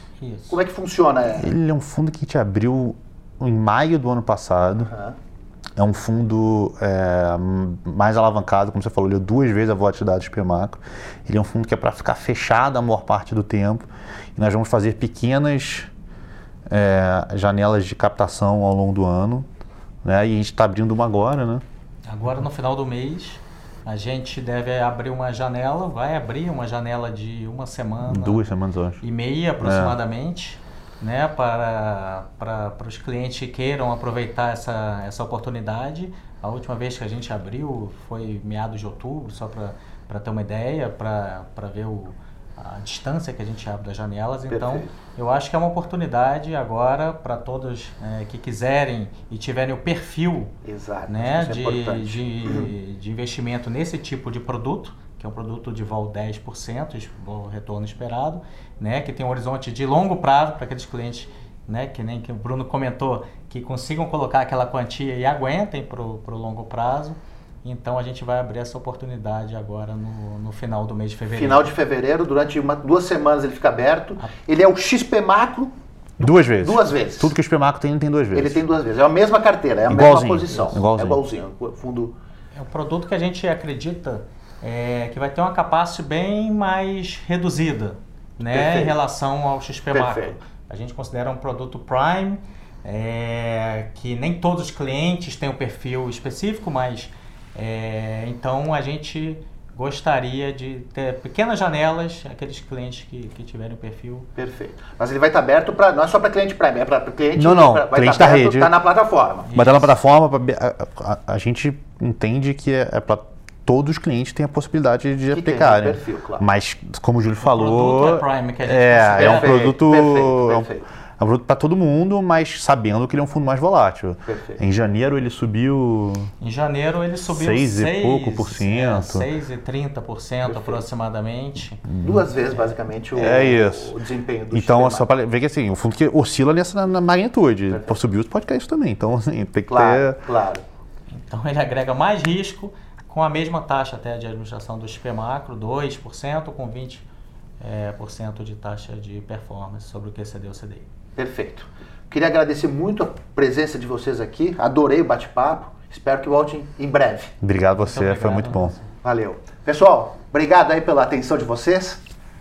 Isso. Como é que funciona? Ele é um fundo que a gente abriu em maio do ano passado. Uhum. É um fundo é, mais alavancado, como você falou, ele é duas vezes a volatilidade do XP Macro. Ele é um fundo que é para ficar fechado a maior parte do tempo. E nós vamos fazer pequenas é, janelas de captação ao longo do ano né? E a gente está abrindo uma agora, né? Agora no final do mês a gente deve abrir uma janela, vai abrir uma janela de uma semana, duas semanas, acho. e meia aproximadamente, é. Né, para, para, para os clientes que queiram aproveitar essa, essa oportunidade. A última vez que a gente abriu foi meados de outubro, só para, para ter uma ideia, para, para ver o, a distância que a gente abre das janelas. Então, Perfeito. eu acho que é uma oportunidade agora para todos é, que quiserem e tiverem o perfil Exato, né, é de, de, de, investimento nesse tipo de produto, que é um produto de vol 10%, o retorno esperado, né, que tem um horizonte de longo prazo para aqueles clientes né, que nem que o Bruno comentou, que consigam colocar aquela quantia e aguentem para o longo prazo. Então a gente vai abrir essa oportunidade agora no, no final do mês de fevereiro. Final de fevereiro, durante uma, duas semanas ele fica aberto. Ah. Ele é o XP Macro. Duas vezes. Duas vezes. Tudo que o XP Macro tem, ele tem duas vezes. Ele tem duas vezes. É a mesma carteira, é a igualzinho, mesma posição. Igualzinho. É igualzinho. Fundo... É um produto que a gente acredita é, que vai ter uma capacidade bem mais reduzida né, em relação ao XP Macro. A gente considera um produto Prime, é, que nem todos os clientes têm um perfil específico, mas é, então a gente gostaria de ter pequenas janelas, aqueles clientes que, que tiverem o perfil. Perfeito. Mas ele vai estar aberto para não é só para cliente Prime, é para cliente. Não, não. Pra, cliente da rede. Está na plataforma. Vai estar na plataforma. A, a, a, gente entende que é, é para todos os clientes têm a possibilidade de que aplicar, né? Perfil, claro. Mas como o Júlio o falou, é, Prime que a gente é, é um produto perfeito, perfeito. É um produto para todo mundo, mas sabendo que ele é um fundo mais volátil. Perfeito. Em janeiro ele subiu. Em janeiro ele subiu 6 e pouco por cento. 6 e 30 por cento aproximadamente. Duas vezes, basicamente, o, é isso. o desempenho do Então, só para ver que assim, o fundo que oscila nessa na magnitude. Por subir, pode cair isso também. Então, assim, tem que claro, ter. Claro. Então ele agrega mais risco com a mesma taxa até de administração do XP Macro, 2%, com 20% é, por cento de taxa de performance sobre o que excedeu o CDI. Perfeito. Queria agradecer muito a presença de vocês aqui. Adorei o bate-papo. Espero que voltem em breve. Obrigado a você, obrigado, foi muito bom. Valeu. Pessoal, obrigado aí pela atenção de vocês.